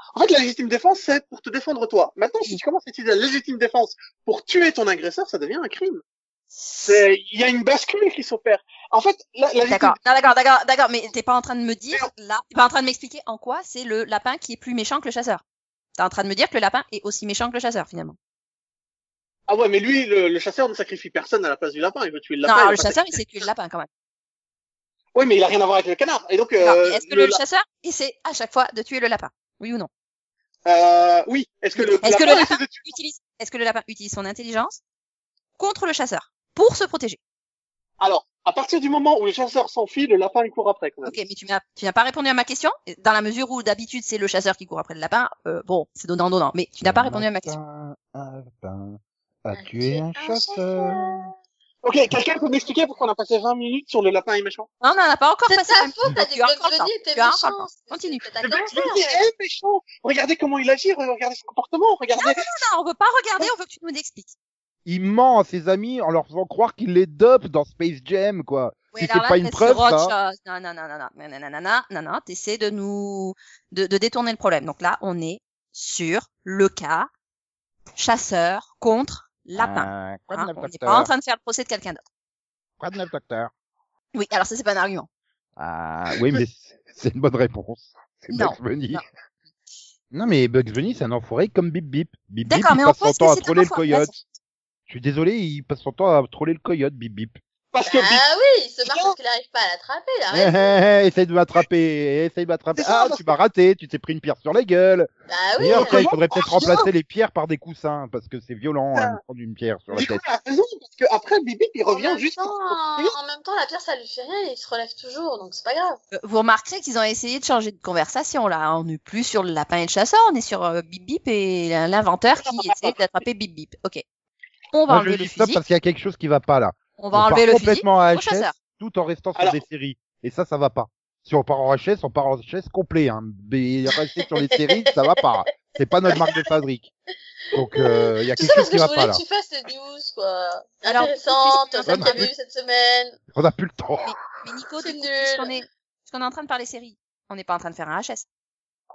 En fait, la légitime défense, c'est pour te défendre toi. Maintenant, si tu commences à utiliser la légitime défense pour tuer ton agresseur, ça devient un crime. C'est- Il y a une bascule qui s'opère. En fait, la, la légitime- D'accord, non, d'accord, d'accord, d'accord, mais t'es pas en train de me dire, Merde. là, t'es pas en train de m'expliquer en quoi c'est le lapin qui est plus méchant que le chasseur. T'es en train de me dire que le lapin est aussi méchant que le chasseur, finalement. Ah ouais, mais lui, le, le chasseur ne sacrifie personne à la place du lapin. Il veut tuer le lapin. non, il alors, va le pas chasseur, il sacrifier. s'est tué le lapin, quand même. Ouais, mais il a rien à voir avec le canard. Et donc, Non, euh, mais est-ce que le le, la- chasseur essaie à chaque fois de tuer le lapin Oui ou non euh, oui. Est-ce que le Est-ce que lapin le essaie de tuer Utilise. Est-ce que le lapin utilise son intelligence contre le chasseur pour se protéger Alors, à partir du moment où le chasseur s'enfuit, le lapin il court après. Quand même. Ok, mais tu m'as tu n'as pas répondu à ma question. et Dans la mesure où d'habitude c'est le chasseur qui court après le lapin, euh, bon, c'est donnant donnant. Mais tu n'as Euh, pas répondu à ma question. Un lapin a tué un chasseur. Ok, quelqu'un peut m'expliquer pourquoi on a passé 20 minutes sur le lapin est méchant Non, on n'en a pas encore C'est de passé. ta un- faute, t'as dit Tu as encore que le Johnny temps. était Tu as encore le méchant. temps. Continue. C'est- T'as Le mec, commencé il est Eh, méchant. Regardez comment il agit, regardez son comportement, regardez. Non, on veut pas regarder, on veut que tu nous expliques. Il ment à ses amis en leur faisant croire qu'il les dope dans Space Jam, quoi. Si c'est pas une preuve, ça. Non, non, non, non, non, non, non, non, non, non, non, non, t'essaies de nous, de, de détourner le problème. Donc là, on est sur le cas chasseur contre lapin. Euh, quoi hein. de neuf, on n'est pas en docteur train de faire le procès de quelqu'un d'autre. Quoi de neuf, docteur Oui, alors ça, c'est pas un argument. Ah, oui, mais c'est- c'est une bonne réponse. C'est Non, Bugs Bunny. non. Non, mais Bugs Bunny, c'est un enfoiré comme Bip Bip. Bip Bip, D'accord, il mais on passe pense son que temps à c'est un troller le enfoiré, coyote. Je suis désolé, il passe son temps à troller le coyote, Bip Bip. Parce que Bip- Ah oui, il se marre parce qu'il arrive pas à l'attraper. il Ah Eh, arrête. eh, eh, essaye de m'attraper, essaye de m'attraper. C'est ça, Ah, parce tu m'as raté, tu t'es pris une pierre sur la gueule. Bah oui. D'ailleurs, tiens, il Comment faudrait peut-être Ah, bien. remplacer les pierres par des coussins, parce que c'est violent, Ah. hein, de prendre une pierre sur la Nico tête. a raison, parce qu'après, Bibi, il En Ah, revient même juste. temps, pour- en en même temps, la pierre, ça lui fait rien, il se relève toujours, donc c'est pas grave. Euh, Vous remarquerez qu'ils ont essayé de changer de conversation là. On n'est plus sur le lapin et le chasseur, on est sur euh, Bip Bip et l'inventeur qui essaie d'attraper Bip Bip. Ok. On Moi, va je enlever le dis stop fusil. parce qu'il y a quelque chose qui va pas, là. On va part enlever le fusil. complètement à au chasseur. HS tout en restant sur Alors- des séries. Et ça, ça va pas. Si on part en HS, on part en HS complet. Hein. Mais rester sur les séries, ça va pas. C'est pas notre marque de fabrique. Donc, euh, il y a Tout quelque chose ça parce qui que je va pas voulais là. que tu fasses des news, quoi. Alors, Intéressantes, celles on peut- qu'il y avait eu cette semaine. On a plus le temps. Mais Nico, C'est du coup, nul. puisqu'on est, puisqu'on est en train de parler séries, on n'est pas en train de faire un HS.